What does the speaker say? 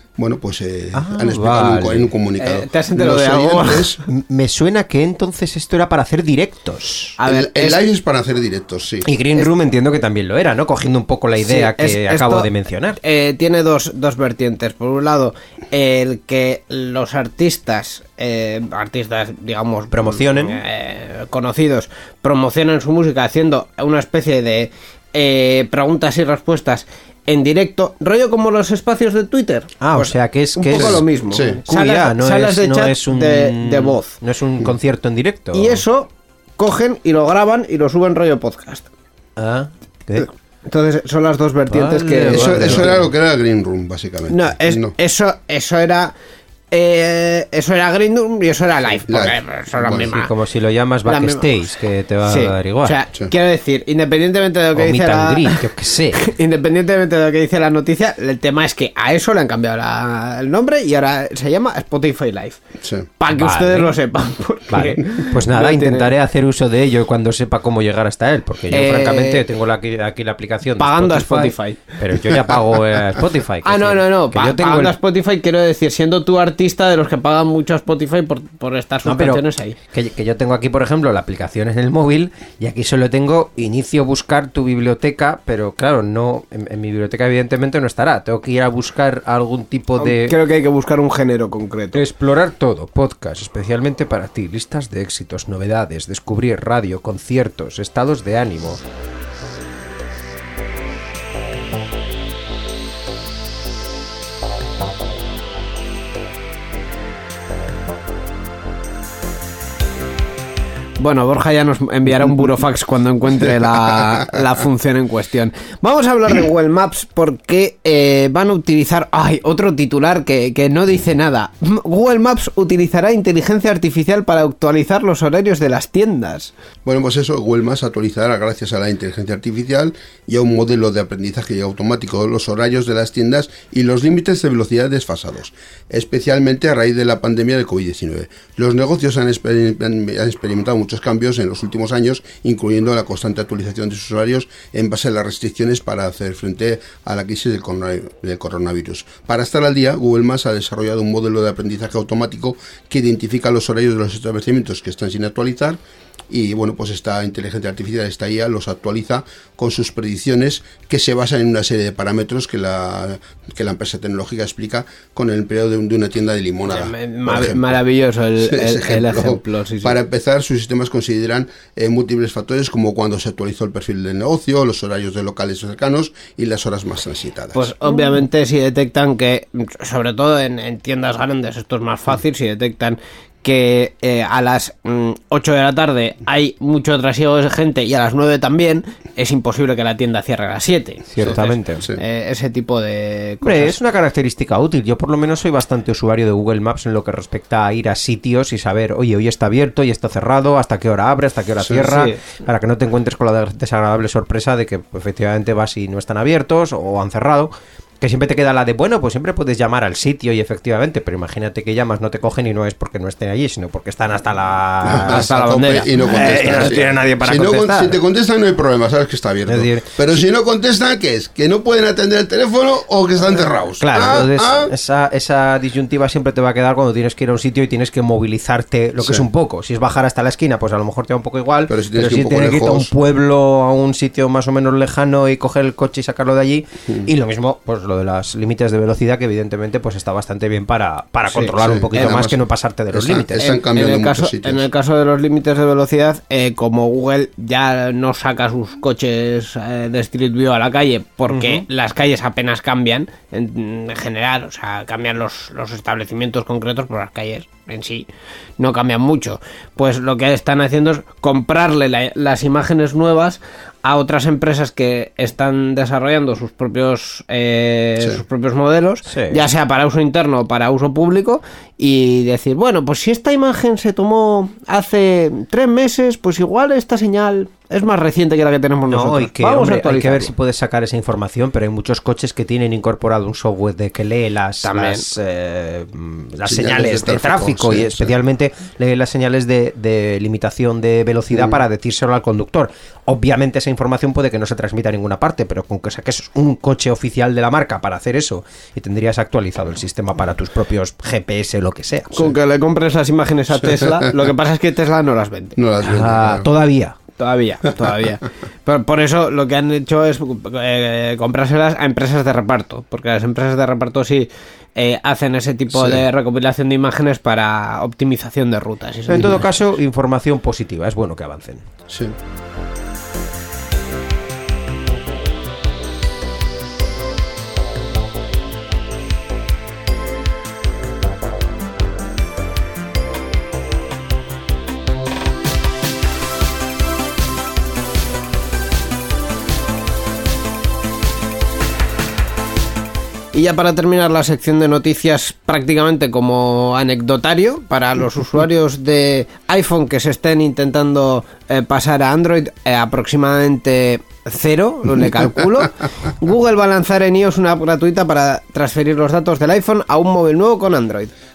Bueno, pues eh, Ah, han explicado en un co- vale. en un comunicado. Eh, ¿te has enterado Los de algo? oyentes- Me suena que entonces esto era para hacer directos. A ver, el, el es- live es para hacer directos, sí. Y Green Room entiendo que también lo era, ¿no? Cogiendo un poco la idea Sí, que es- acabo esto, de mencionar. eh, tiene dos, dos vertientes. Por un lado, el que los artistas, eh, artistas, digamos, Promocionen. eh, conocidos, promocionen su música haciendo una especie de eh, preguntas y respuestas en directo, rollo como los espacios de Twitter. Ah, Pues o sea que es un que poco es lo mismo. sí. Salas, no, salas es, de no chat es un de, de voz. No es un concierto en directo. Y eso cogen y lo graban y lo suben rollo podcast. Ah, ¿qué? Entonces son las dos vertientes Vale, que... vale. Eso, eso era lo que era Green Room, básicamente. No, es, Eso, eso era. Eh, eso era Green Room y eso era Live. Live. Porque son la Bueno, misma. Sí, como si lo llamas backstage, que te va Sí, a dar igual. O sea, Sí. quiero decir, independientemente de lo que o dice la. and greet, yo qué sé. Independientemente de lo que dice la noticia, el tema es que a eso le han cambiado la- el nombre y ahora se llama Spotify Live. Sí. Para que Vale. ustedes lo sepan. Vale, pues nada, tiene- intentaré hacer uso de ello cuando sepa cómo llegar hasta él, porque yo Eh, francamente tengo la- aquí, aquí la aplicación de pagando a Spotify. pero yo ya pago eh, a Spotify. que Ah, no, no, no. que pa- yo tengo pagando el- a Spotify, quiero decir, siendo tu artista artista de los que pagan mucho a Spotify por, por estar sus No, pero canciones ahí. Que, que yo tengo aquí, por ejemplo, la aplicación en el móvil y aquí solo tengo inicio buscar tu biblioteca, pero claro, no en, en mi biblioteca evidentemente no estará. Tengo que ir a buscar algún tipo de... Creo que hay que buscar un género concreto. Explorar todo, podcast especialmente para ti, listas de éxitos, novedades, descubrir radio, conciertos, estados de ánimo. Bueno, Borja ya nos enviará un burofax cuando encuentre la, la función en cuestión. Vamos a hablar de Google Maps porque eh, van a utilizar... ¡Ay! Otro titular que, que no dice nada. Google Maps utilizará inteligencia artificial para actualizar los horarios de las tiendas. Bueno, pues eso, Google Maps actualizará gracias a la inteligencia artificial y a un modelo de aprendizaje automático los horarios de las tiendas y los límites de velocidad desfasados, especialmente a raíz de la pandemia del COVID-19. Los negocios han, exper- han experimentado muchos cambios en los últimos años, incluyendo la constante actualización de sus horarios en base a las restricciones para hacer frente a la crisis del corona- del coronavirus. Para estar al día, Google Maps ha desarrollado un modelo de aprendizaje automático que identifica los horarios de los establecimientos que están sin actualizar y bueno, pues esta inteligencia artificial, esta IA, los actualiza con sus predicciones que se basan en una serie de parámetros que la, que la empresa tecnológica explica con el empleo de, un- de una tienda de limonada. Ejemplo. maravilloso el, el- el ejemplo. sí, sí. Para empezar, sus sistemas consideran eh, múltiples factores como cuando se actualizó el perfil del negocio, los horarios de locales cercanos y las horas más transitadas. Pues obviamente si detectan que, sobre todo en, en tiendas grandes, esto es más fácil, si detectan que eh, a las mm, 8 de la tarde hay mucho trasiego de gente y a las 9 también, es imposible que la tienda cierre a las 7. Ciertamente. Entonces, eh, ese tipo de Hombre, cosas. es una característica útil. Yo por lo menos soy bastante usuario de Google Maps en lo que respecta a ir a sitios y saber, oye, hoy está abierto, hoy está cerrado, hasta qué hora abre, hasta qué hora Sí, cierra, sí. para que no te encuentres con la desagradable sorpresa de que pues, efectivamente vas y no están abiertos o han cerrado. Que siempre te queda la de, bueno, pues siempre puedes llamar al sitio y efectivamente, pero imagínate que llamas, no te cogen y no es porque no estén allí, sino porque están hasta la... hasta la bandera. Y no Eh, contestan. y no sí. tiene nadie para si, no contestar. si te contestan no hay problema, sabes que está abierto. Es decir- Pero si no contestan, ¿qué es? ¿Que no pueden atender el teléfono o que están cerrados? Claro, Ah, entonces ah. Esa, esa disyuntiva siempre te va a quedar cuando tienes que ir a un sitio y tienes que movilizarte, lo que Sí. es un poco. Si es bajar hasta la esquina, pues a lo mejor te da un poco igual. Pero si tienes que ir un poco tienes que irte a un pueblo, a un sitio más o menos lejano y coger el coche y sacarlo de allí. Mm. Y lo mismo, pues lo de los límites de velocidad, que evidentemente pues está bastante bien para, para Sí, controlar sí. un poquito más que no pasarte de los límites. están En- cambiando en el caso, sitios. En el caso de los límites de velocidad, eh, como Google ya no saca sus coches eh, de Street View a la calle porque las calles apenas cambian en, en general, o sea, cambian los, los establecimientos concretos, pero las calles en sí no cambian mucho. Pues lo que están haciendo es comprarle la- las imágenes nuevas a otras empresas que están desarrollando sus propios eh, Sí. sus propios modelos, Sí. ya sea para uso interno o para uso público, y decir, bueno, pues si esta imagen se tomó hace tres meses, pues igual esta señal es más reciente que la que tenemos No, nosotros. y que, Vamos hombre, a hay que ver si puedes sacar esa información, pero hay muchos coches que tienen incorporado un software de que lee las, También. las, eh, mm, las Señales señales de de tráfico, sí, y sí. especialmente lee las señales de, de limitación de velocidad Mm. para decírselo al conductor. Obviamente esa información puede que no se transmita a ninguna parte, pero con que saques un coche oficial de la marca para hacer eso y tendrías actualizado el sistema para tus propios GPS o lo que sea. Con que le compres las imágenes a Tesla, lo que pasa es que Tesla no las vende. No las venden, Ah, claro. todavía. Todavía, todavía. Por, por eso lo que han hecho es eh, comprárselas a empresas de reparto, porque las empresas de reparto sí eh, hacen ese tipo Sí. de recopilación de imágenes para optimización de rutas. y En todo caso, información positiva. Es bueno que avancen. Sí. Y ya para terminar la sección de noticias prácticamente como anecdotario para los usuarios de iPhone que se estén intentando eh, pasar a Android eh, aproximadamente cero, lo le calculo. Google va a lanzar en iOS una app gratuita para transferir los datos del iPhone a un móvil nuevo con Android.